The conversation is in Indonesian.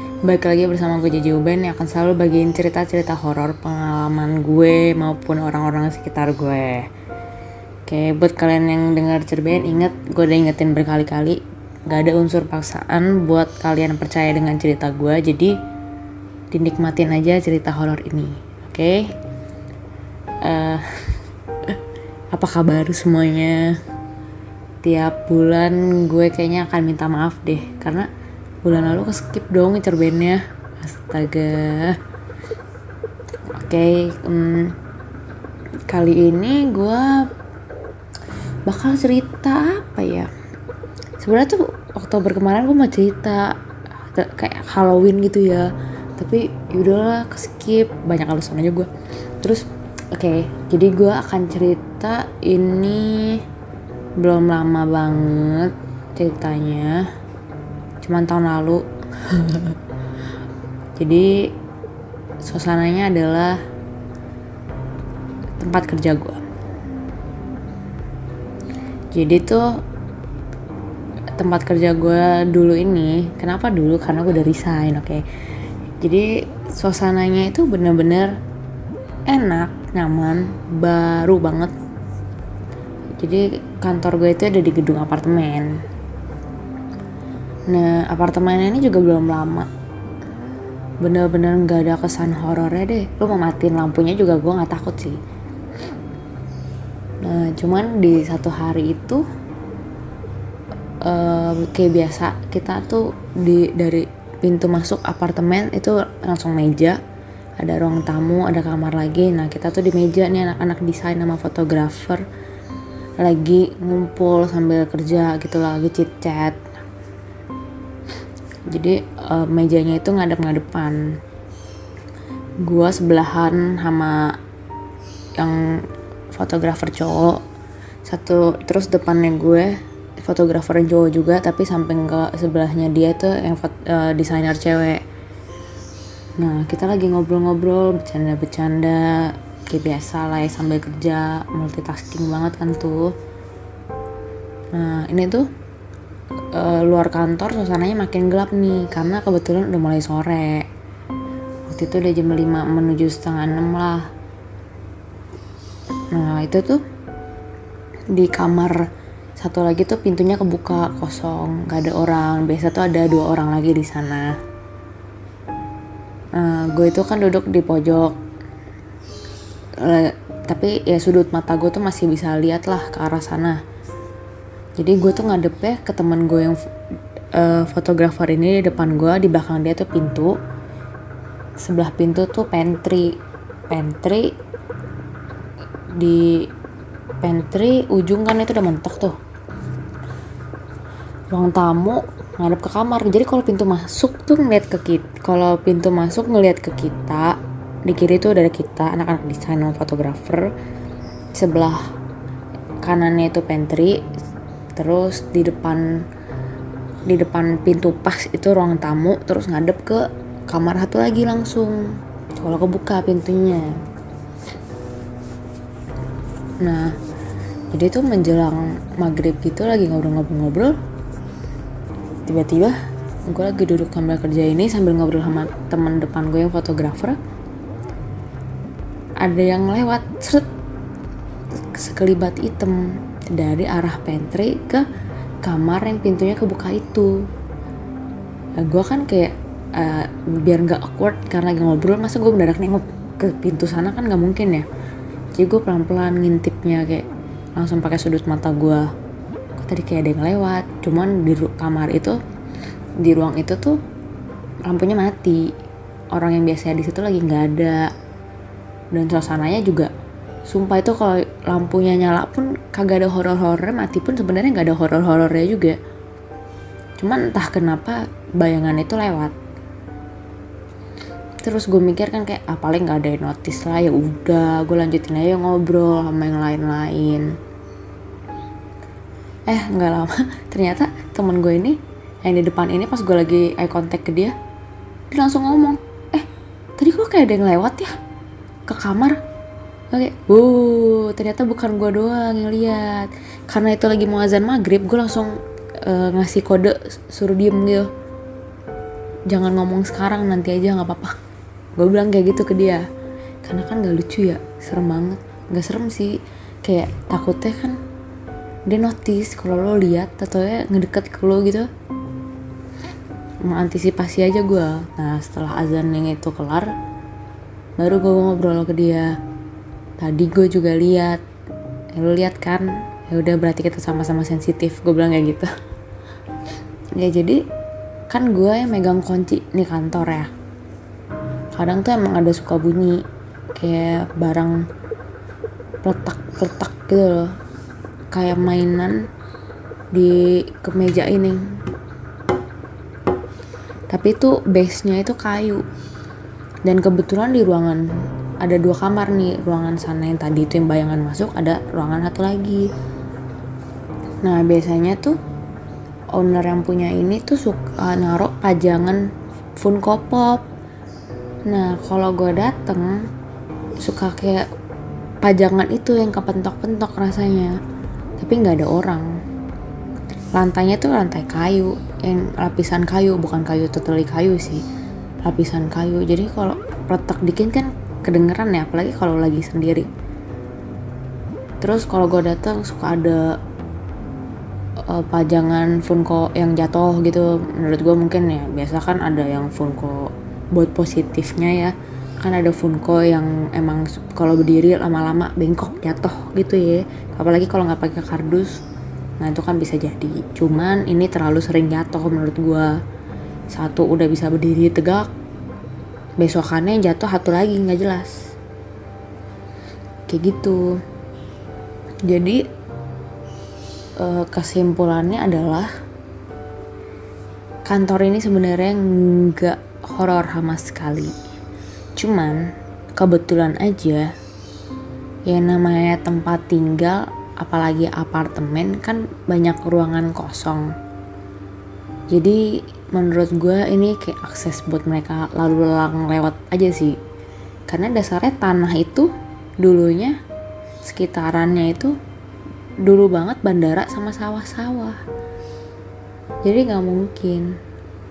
Baik lagi bersama gue Jiji Uben yang akan selalu bagiin cerita-cerita horor pengalaman gue maupun orang-orang sekitar gue. Oke, buat kalian yang dengar Cerben, inget gue udah ingetin berkali-kali Gak ada unsur paksaan buat kalian percaya dengan cerita gue Jadi dinikmatin aja cerita horor ini Oke? Eh, Apa kabar semuanya? Tiap bulan gue kayaknya akan minta maaf deh karena bulan lalu ke skip dong cerbennya. Astaga. Oke okay, hmm, kali ini gue bakal cerita apa ya? Sebenarnya tuh Oktober kemarin gue mau cerita kayak Halloween gitu ya. Tapi yaudahlah ke skip. Banyak alasan aja gue terus oke okay, jadi gue akan cerita ini belum lama banget ceritanya. Cuman tahun lalu. Jadi suasananya adalah tempat kerja gue jadi tuh tempat kerja gue dulu ini kenapa dulu? Karena gue udah resign oke. Okay? jadi suasananya itu bener-bener enak nyaman baru banget jadi kantor gue itu ada di gedung apartemen. Nah apartemen ini juga belum lama. Bener-bener nggak ada kesan horornya deh. Lu mau matiin lampunya juga gue nggak takut sih. Nah cuman di satu hari itu uh, kayak biasa kita tuh di dari pintu masuk apartemen itu langsung meja. Ada ruang tamu ada kamar lagi. Nah kita tuh di meja nih anak-anak desain sama fotografer lagi ngumpul sambil kerja gitu lagi chit chat. Jadi uh, mejanya itu ngadep-ngadepan gua sebelahan sama yang fotografer cowok. Satu terus depannya gue fotografer cowok juga tapi samping ke sebelahnya dia tuh yang uh, desainer cewek. Nah kita lagi ngobrol-ngobrol bercanda-bercanda kayak biasa lah ya sambil kerja multitasking banget kan tuh. Nah ini tuh e, luar kantor suasananya makin gelap nih karena kebetulan udah mulai sore. Waktu itu udah jam 5 menuju setengah 6 lah. Nah itu tuh di kamar satu lagi tuh pintunya kebuka kosong gak ada orang. Biasa tuh ada dua orang lagi di sana. Nah, gue itu kan duduk di pojok uh, tapi ya sudut mata gue tuh masih bisa lihat lah ke arah sana. Jadi gue tuh ngadepnya ke teman gue yang uh, fotografer ini di depan gue di belakang dia tuh pintu. Sebelah pintu tuh pantry. Pantry di pantry ujung kan itu udah mentok tuh. Ruang tamu ngadep ke kamar. Jadi kalau pintu masuk tuh ngeliat ke kita kalau pintu masuk ngeliat ke kita di kiri itu ada kita anak-anak desain sama fotografer. Sebelah kanannya itu pantry. Terus di depan di depan pintu pas itu ruang tamu. Terus ngadep ke kamar satu lagi langsung. Kalau kebuka pintunya. Nah jadi itu menjelang maghrib gitu lagi ngobrol-ngobrol-ngobrol tiba-tiba gue lagi duduk sambil kerja ini sambil ngobrol sama teman depan gue yang fotografer ada yang lewat seret. Sekelibat hitam dari arah pantry ke kamar yang pintunya kebuka itu. Nah, gue kan kayak uh, biar nggak awkward karena lagi ngobrol masa gue mendadak nengok ke pintu sana? Kan nggak mungkin ya. Jadi gue pelan-pelan ngintipnya kayak langsung pakai sudut mata gue kok tadi kayak ada yang lewat? Cuman di kamar itu di ruang itu tuh lampunya mati. Orang yang biasanya di situ lagi nggak ada dan suasananya juga sumpah itu kalau lampunya nyala pun kagak ada horor-horor mati pun sebenarnya nggak ada horor-horornya juga. Cuman entah kenapa bayangan itu lewat. Terus gue mikir kan kayak ah, paling nggak ada yang notice lah ya udah gue lanjutin aja ngobrol sama yang lain-lain. Eh nggak lama ternyata temen gue ini yang di depan ini pas gue lagi eye contact ke dia dia langsung ngomong eh tadi kok kayak ada yang lewat ya ke kamar oke wow ternyata bukan gue doang yang lihat. Karena itu lagi mau azan maghrib gue langsung uh, ngasih kode suruh diem gitu. Jangan ngomong sekarang nanti aja nggak apa-apa. Gue bilang kayak gitu ke dia. Karena kan gak lucu ya serem banget. Nggak serem sih kayak takutnya kan dia notice kalau lo lihat atau ya ngedeket ke lo gitu. Mengantisipasi aja gue nah setelah azan yang itu kelar baru gue ngobrol ke dia. Tadi gue juga lihat. Ya, lo lihat kan? Ya udah berarti kita sama-sama sensitif. Gue bilang kayak gitu. Ya jadi kan gue yang megang kunci nih kantor ya. Kadang tuh emang ada suka bunyi. Kayak barang letak-letak gitu loh. Kayak mainan di kemeja ini. Tapi itu base nya itu kayu dan kebetulan di ruangan ada dua kamar nih ruangan sana yang tadi itu yang bayangan masuk ada ruangan satu lagi. Nah biasanya tuh owner yang punya ini tuh suka naruh pajangan Funko Pop nah kalau gue dateng suka kayak pajangan itu yang kepentok-pentok rasanya. Tapi nggak ada orang. Lantainya tuh lantai kayu yang lapisan kayu bukan kayu totally kayu sih lapisan kayu. Jadi kalau retak dikit kan kedengeran ya apalagi kalau lagi sendiri. Terus kalau gue datang suka ada uh, pajangan Funko yang jatuh gitu. Menurut gue mungkin ya biasa kan ada yang Funko buat positifnya ya. Kan ada Funko yang emang kalau berdiri lama-lama bengkok jatuh gitu ya. Apalagi kalau nggak pakai kardus nah itu kan bisa jadi. Cuman ini terlalu sering jatuh menurut gua satu udah bisa berdiri tegak. Besokannya jatuh satu lagi nggak jelas. Kayak gitu. Jadi eh, kesimpulannya adalah kantor ini sebenarnya nggak horor sama sekali. Cuman kebetulan aja ya namanya tempat tinggal apalagi apartemen kan banyak ruangan kosong. Jadi menurut gue ini kayak akses buat mereka lalu lalang lewat aja sih. Karena dasarnya tanah itu dulunya sekitarannya itu dulu banget bandara sama sawah-sawah. Jadi nggak mungkin